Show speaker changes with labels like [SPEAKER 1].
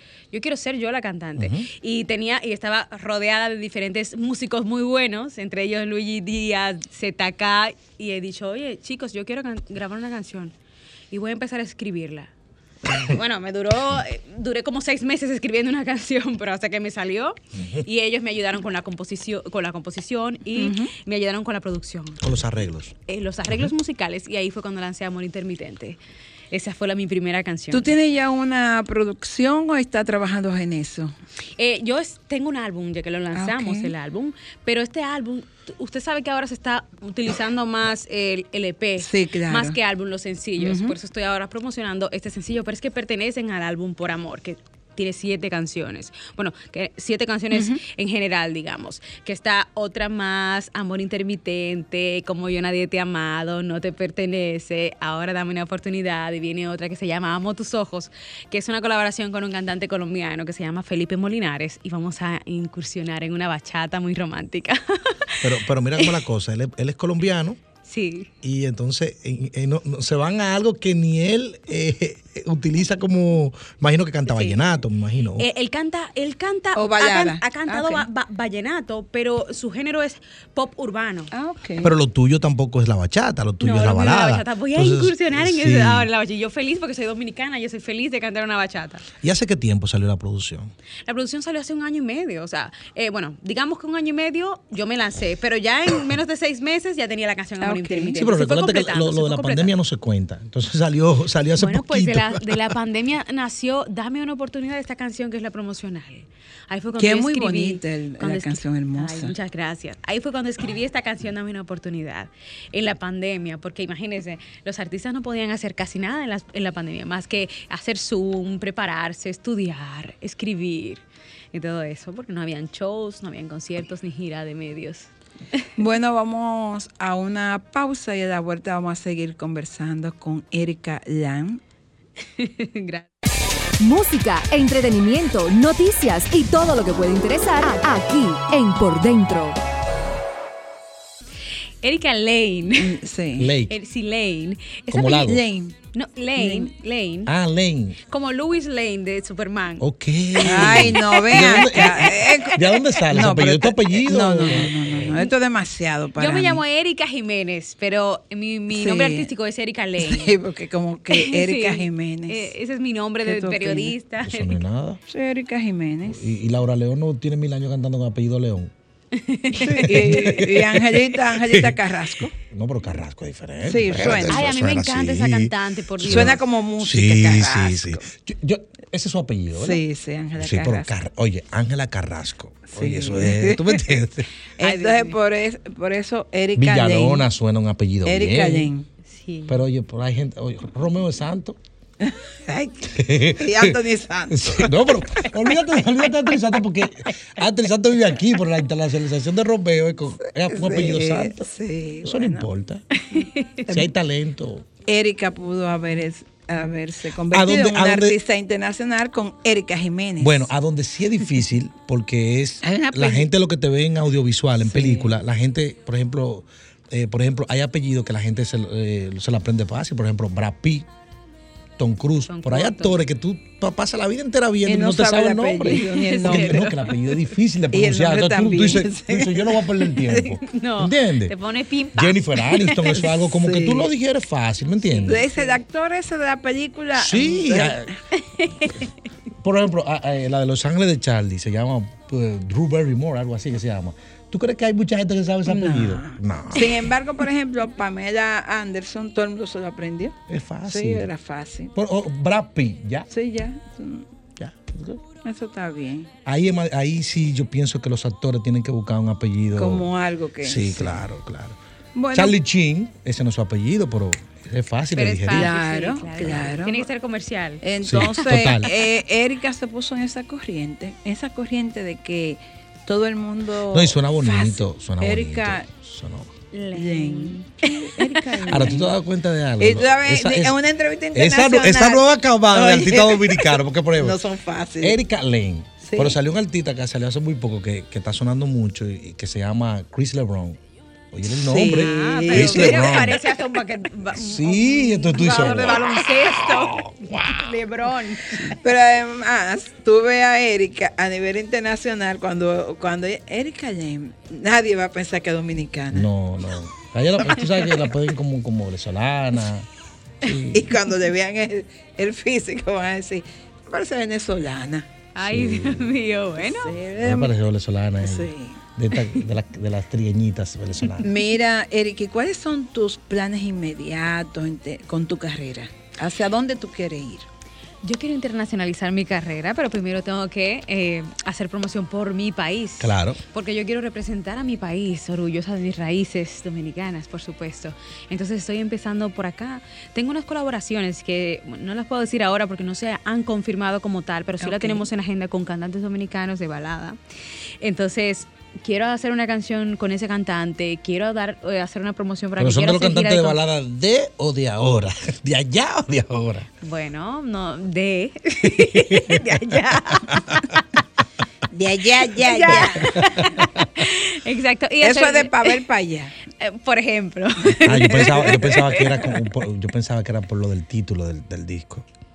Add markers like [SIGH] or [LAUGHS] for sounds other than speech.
[SPEAKER 1] Yo quiero ser yo la cantante. Y tenía, y estaba rodeada de diferentes músicos muy buenos, entre ellos Luigi Díaz, ZK, y he dicho, oye, chicos, yo quiero grabar una canción. y voy a empezar a escribirla. [COUGHS] Bueno, me duró, eh, duré como seis meses escribiendo una [LAUGHS] canción, pero hasta que me salió y ellos me ayudaron con la composición, con la composición y me ayudaron con la producción,
[SPEAKER 2] Con los arreglos.
[SPEAKER 1] eh, los arreglos musicales y ahí fue cuando lancé Amor Intermitente. Esa fue la, mi primera canción.
[SPEAKER 3] ¿Tú tienes ya una producción o estás trabajando en eso?
[SPEAKER 1] Eh, yo es- tengo un álbum, ya que lo lanzamos, el álbum, pero este álbum, usted sabe que ahora se está utilizando más el LP,
[SPEAKER 3] Sí, claro.
[SPEAKER 1] más que álbum los sencillos, por eso estoy ahora promocionando este sencillo, pero es que pertenecen al álbum Por Amor, que tiene siete canciones. Bueno, que siete canciones en general, digamos. Que está otra más, Amor Intermitente, Como Yo Nadie Te ha Amado, No Te Pertenece, Ahora Dame una Oportunidad. Y viene otra que se llama Amo Tus Ojos, que es una colaboración con un cantante colombiano que se llama Felipe Molinares. Y vamos a incursionar en una bachata muy romántica. [LAUGHS]
[SPEAKER 2] Pero, pero mira cómo la cosa, él es, él es colombiano
[SPEAKER 1] sí.
[SPEAKER 2] y entonces eh, eh, no- no- se van a algo que ni él eh, utiliza como, imagino que canta
[SPEAKER 1] Sí.
[SPEAKER 2] vallenato, me imagino.
[SPEAKER 1] Eh, él canta, él canta,
[SPEAKER 3] O
[SPEAKER 1] ha, ha cantado
[SPEAKER 3] Ok.
[SPEAKER 1] va- va- vallenato, pero su género es pop urbano.
[SPEAKER 3] Ah, ok.
[SPEAKER 2] pero lo tuyo tampoco es la bachata, lo tuyo
[SPEAKER 1] No,
[SPEAKER 2] es la balada.
[SPEAKER 1] bachata. Voy a incursionar en
[SPEAKER 2] sí.
[SPEAKER 1] ese- ahora la bachata. Yo feliz porque soy dominicana, yo soy feliz de cantar una bachata.
[SPEAKER 2] ¿Y hace qué tiempo salió la producción?
[SPEAKER 1] La producción salió hace un año y medio, o sea, eh, bueno, digamos que un año y medio yo me lancé, pero ya en [COUGHS] menos de seis meses ya tenía la canción Amor
[SPEAKER 3] Ok.
[SPEAKER 1] Intermitente.
[SPEAKER 2] Sí, pero recuérdate que lo, de la pandemia no se cuenta. Entonces [LAUGHS] salió, salió hace
[SPEAKER 1] Bueno, pues
[SPEAKER 2] poquito.
[SPEAKER 1] La, de la pandemia nació Dame una oportunidad de esta canción que es la promocional. Ahí fue cuando yo
[SPEAKER 3] es muy
[SPEAKER 1] escribí-
[SPEAKER 3] bonita el- la canción hermosa.
[SPEAKER 1] Ay, muchas gracias. Ahí fue cuando escribí esta canción Dame una oportunidad en la pandemia, porque imagínense, los artistas no podían hacer casi nada en la, en la pandemia, más que hacer Zoom, prepararse, estudiar, escribir y todo eso, porque no habían shows, no habían conciertos ni gira de medios. [LAUGHS]
[SPEAKER 3] Bueno, vamos a una pausa y a la vuelta vamos a seguir conversando con Erika Lan. [LAUGHS]
[SPEAKER 1] Gracias.
[SPEAKER 4] Música, entretenimiento, noticias y todo lo que puede interesar aquí en Por Dentro.
[SPEAKER 1] Erika Lane.
[SPEAKER 3] Sí.
[SPEAKER 2] Lake.
[SPEAKER 1] El, sí, Lane. Esa
[SPEAKER 2] Como lago.
[SPEAKER 3] Lane.
[SPEAKER 1] No, Lane, Lane.
[SPEAKER 2] Ah, Lane.
[SPEAKER 1] Como Louis Lane de Superman.
[SPEAKER 2] Ok.
[SPEAKER 3] Ay, no, ven [LAUGHS]
[SPEAKER 2] ¿De dónde,
[SPEAKER 3] acá.
[SPEAKER 2] ¿De dónde sale?
[SPEAKER 3] no,
[SPEAKER 2] ¿Tu apellido?
[SPEAKER 3] pero
[SPEAKER 2] ¿Tu apellido?
[SPEAKER 3] No, no, no, no, no, no, Esto es demasiado para
[SPEAKER 1] Yo me
[SPEAKER 3] mí.
[SPEAKER 1] llamo Erika Jiménez, pero mi, mi
[SPEAKER 3] Sí.
[SPEAKER 1] nombre artístico es Erika Lane. [LAUGHS]
[SPEAKER 3] Sí, porque como que [LAUGHS] Erika
[SPEAKER 1] Sí.
[SPEAKER 3] Jiménez.
[SPEAKER 1] Eh, ese es mi nombre
[SPEAKER 3] ¿Qué
[SPEAKER 1] de periodista.
[SPEAKER 2] Eso no es nada.
[SPEAKER 3] Erika Jiménez.
[SPEAKER 2] Y, y Laura León no tiene mil años cantando con apellido León.
[SPEAKER 3] Y, y Angelita, Angelita Carrasco.
[SPEAKER 2] No, pero Carrasco es diferente.
[SPEAKER 3] Sí,
[SPEAKER 2] Espérate,
[SPEAKER 3] suena.
[SPEAKER 1] Ay, a mí me encanta
[SPEAKER 2] así.
[SPEAKER 1] esa cantante, por Dios.
[SPEAKER 3] Suena como música,
[SPEAKER 2] Sí,
[SPEAKER 3] Carrasco.
[SPEAKER 2] sí, sí. Yo, yo- ese es su apellido, ¿verdad?
[SPEAKER 3] Sí, sí, Ángela
[SPEAKER 2] Sí,
[SPEAKER 3] Carrasco.
[SPEAKER 2] Car- oye, Ángela Carrasco. Oye,
[SPEAKER 3] Sí.
[SPEAKER 2] eso es. ¿Tú me entiendes? [LAUGHS]
[SPEAKER 3] Entonces, por, es- por eso Erika
[SPEAKER 2] Villalona
[SPEAKER 3] Lane.
[SPEAKER 2] suena un apellido
[SPEAKER 3] Erika
[SPEAKER 2] bien.
[SPEAKER 3] Lane.
[SPEAKER 1] Sí.
[SPEAKER 2] Pero oye, por hay gente. Oye, Romeo es santo.
[SPEAKER 3] Ay, y Anthony [LAUGHS] Santos.
[SPEAKER 2] Sí, no, pero olvídate, olvídate de Anthony Santos porque Anthony Santos vive aquí, pero la internacionalización de Romeo es, con, es un apellido
[SPEAKER 3] Sí,
[SPEAKER 2] santo.
[SPEAKER 3] sí,
[SPEAKER 2] Eso
[SPEAKER 3] bueno.
[SPEAKER 2] no importa. [LAUGHS] Si hay talento.
[SPEAKER 3] Erika pudo haber es- haberse convertido
[SPEAKER 2] dónde-
[SPEAKER 3] en una artista internacional con Erika Jiménez.
[SPEAKER 2] Bueno, a donde sí es difícil, porque es la gente lo que te ve en audiovisual, en película, la gente, por ejemplo, eh, por ejemplo, hay apellidos que la gente se, eh, se la aprende fácil, por ejemplo, Brad Pitt, Tom Cruise,
[SPEAKER 1] Tom
[SPEAKER 2] por ahí actores que tú pa- pasas la vida entera viendo
[SPEAKER 3] Y
[SPEAKER 2] no, te
[SPEAKER 3] sabe
[SPEAKER 2] sabes
[SPEAKER 3] el
[SPEAKER 2] nombre.
[SPEAKER 3] el nombre.
[SPEAKER 2] no, que el apellido es difícil de [LAUGHS] pronunciar. Entonces, tú, tú dices,
[SPEAKER 3] también,
[SPEAKER 2] tú dices, yo no voy a perder el [LAUGHS] tiempo.
[SPEAKER 1] No,
[SPEAKER 2] ¿Entiendes?
[SPEAKER 1] te pone pim pam.
[SPEAKER 2] Jennifer Aniston, eso es [LAUGHS] algo como que tú lo digieres fácil, ¿me entiendes?
[SPEAKER 3] Ese el actor ese de la película.
[SPEAKER 2] Sí. Por ejemplo, la de Los Ángeles de Charlie se llama eh, Drew Barrymore, algo así que se llama. ¿Tú crees que hay mucha gente que sabe ese apellido? No.
[SPEAKER 3] Sin embargo, por ejemplo, Pamela Anderson, todo el mundo se lo aprendió.
[SPEAKER 2] Es fácil.
[SPEAKER 3] Sí, era fácil.
[SPEAKER 2] Por- oh, Brad Pitt, ya.
[SPEAKER 3] Sí, ya.
[SPEAKER 2] ya.
[SPEAKER 3] Eso está bien.
[SPEAKER 2] Ahí, sí yo pienso que los actores tienen que buscar un apellido.
[SPEAKER 3] Como algo que.
[SPEAKER 2] Sí, claro, claro.
[SPEAKER 3] Bueno,
[SPEAKER 2] Charlie Chin, ese no es su apellido, pero es fácil
[SPEAKER 1] Pero
[SPEAKER 2] de
[SPEAKER 1] es
[SPEAKER 2] digerir.
[SPEAKER 1] fácil,
[SPEAKER 3] Claro,
[SPEAKER 1] sí,
[SPEAKER 3] claro.
[SPEAKER 1] Tiene que ser comercial.
[SPEAKER 3] Entonces,
[SPEAKER 2] total.
[SPEAKER 3] eh, Erika se puso en esa corriente, esa corriente de que todo el mundo.
[SPEAKER 2] No, y suena bonito,
[SPEAKER 3] Fácil.
[SPEAKER 2] suena
[SPEAKER 3] Erika
[SPEAKER 2] bonito. Suena-
[SPEAKER 3] Lane. Erika Lane.
[SPEAKER 2] Ahora, ¿tú te has dado cuenta de algo?
[SPEAKER 3] Sabes,
[SPEAKER 2] Esa-
[SPEAKER 3] en
[SPEAKER 2] esa-
[SPEAKER 3] una entrevista internacional.
[SPEAKER 2] esa nueva camada de artistas dominicanos, porque por ejemplo, [LAUGHS]
[SPEAKER 3] No son fáciles.
[SPEAKER 2] Erika Lane.
[SPEAKER 3] Sí.
[SPEAKER 2] Pero salió un artista que salió hace muy poco que, que está sonando mucho y, y que se llama Chris LeBron. Oye el nombre.
[SPEAKER 1] Ah, pero parece hasta un,
[SPEAKER 2] Sí, entonces tú dices,
[SPEAKER 1] jugador de
[SPEAKER 2] wow.
[SPEAKER 1] baloncesto. [LAUGHS] Lebron.
[SPEAKER 3] Pero además, tú ves a Erika a nivel internacional, cuando, cuando Erika Lane, nadie va a pensar que es dominicana.
[SPEAKER 2] No, no. A ella la- tú sabes que la pueden como, como venezolana.
[SPEAKER 3] Y cuando le vean el, el físico van a decir, parece venezolana.
[SPEAKER 1] Ay, Dios mío, bueno.
[SPEAKER 3] Sí,
[SPEAKER 2] Me parece venezolana. ella.
[SPEAKER 3] Sí.
[SPEAKER 2] De, esta- de la- de las trigueñitas venezolanas.
[SPEAKER 3] Mira, Eric, ¿y ¿cuáles son tus planes inmediatos con tu carrera? ¿Hacia dónde tú quieres ir?
[SPEAKER 1] Yo quiero internacionalizar mi carrera, pero primero tengo que eh, hacer promoción por mi país.
[SPEAKER 2] Claro.
[SPEAKER 1] Porque yo quiero representar a mi país, orgullosa de mis raíces dominicanas, por supuesto. Entonces estoy empezando por acá. Tengo unas colaboraciones que no las puedo decir ahora porque no se han confirmado como tal, pero sí la
[SPEAKER 3] Ok.
[SPEAKER 1] tenemos en agenda con cantantes dominicanos de balada. Entonces quiero hacer una canción con ese cantante, quiero dar eh, hacer una promoción para
[SPEAKER 2] Pero
[SPEAKER 1] que
[SPEAKER 2] son de los cantantes de balada de o de ahora. [LAUGHS] De allá o de ahora.
[SPEAKER 1] Bueno, no, de. [LAUGHS] de allá.
[SPEAKER 3] De allá, ya,
[SPEAKER 1] Ya.
[SPEAKER 3] ya.
[SPEAKER 1] Exacto. Y
[SPEAKER 3] Eso es de pa' ver para allá. [LAUGHS]
[SPEAKER 1] Eh, Por ejemplo.
[SPEAKER 2] Ah, yo pensaba, yo pensaba que era como por, yo pensaba que era por lo del título del, del disco.